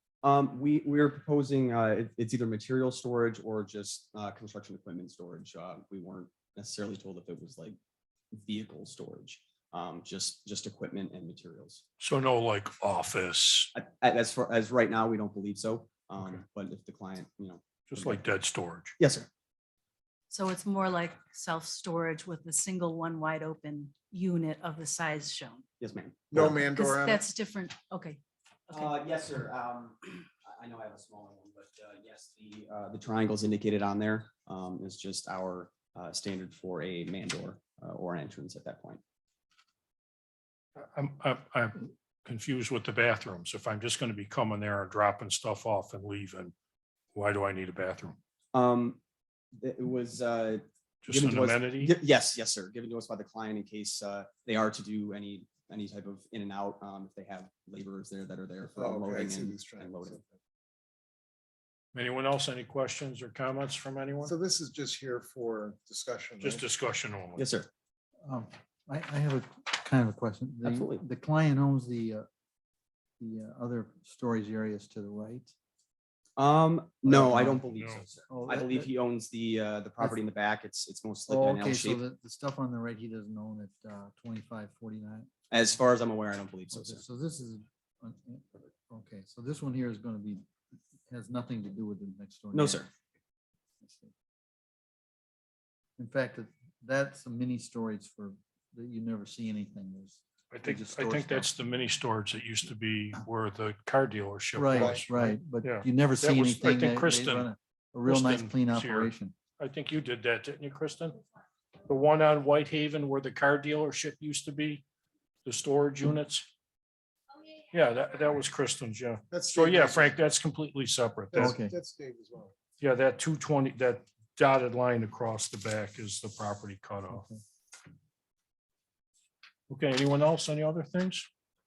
Um, we, we're proposing, uh, it- it's either material storage or just, uh, construction equipment storage. Uh, we weren't necessarily told if it was like vehicle storage, um, just, just equipment and materials. So no like office, I- I- As far as right now, we don't believe so. Okay. Um, but if the client, you know, just like dead storage. yes, sir. So it's more like self-storage with the single one wide open unit of the size shown. Yes, ma'am. No man door Because on it. that's different, okay. okay. Uh, yes, sir. Um, I, I know I have a smaller one, but, uh, yes, the, uh, the triangles indicated on there, um, is just our, uh, standard for a man door, uh, or entrance at that point. I'm, I'm, I'm confused with the bathrooms. If I'm just gonna be coming there and dropping stuff off and leaving, why do I need a bathroom? Um, it was, uh, Just Given an to us- amenity? gi- yes, yes, sir, given to us by the client in case, uh, they are to do any, any type of in and out, um, if they have laborers there that are there for Oh, okay, I unloading see and these and triangles. loading. Anyone else? Any questions or comments from anyone? So this is just here for discussion. Just right? discussion only. Yes, sir. Um, I, I have a kind of a question. The- Absolutely. The client owns the, uh, the uh, other storage areas to the right. Um, no, I no, don't believe so, no. sir. Oh, I that- believe that- he owns the, uh, the property in the back. It's, it's mostly Oh, an L okay, so shape. the, the stuff on the right, he doesn't own at, uh, twenty-five forty-nine. As far as I'm aware, I don't believe so, Okay, sir. So this is, uh, uh, okay, so this one here is gonna be, has nothing to do with the next door. No, neighbor. sir. I see. In fact, it- that's a mini storage for, that you never see anything. There's, I think, just I store think stuff. that's the mini storage that used to be where the car dealership was. right, right, but Yeah. you never see was- I anything. think They- they Kristen- run A a real nice Kristen clean was here. operation. I think you did that, didn't you, Kristen? The one on Whitehaven where the car dealership used to be, the storage units? Yeah, that, that was Kristen's, yeah. That's So Dave yeah, Mazur. Frank, that's completely separate. That- That's, Okay. that's Dave as well. yeah, that two twenty, that dotted line across the back is the property cutoff. Okay. Okay, anyone else? Any other things?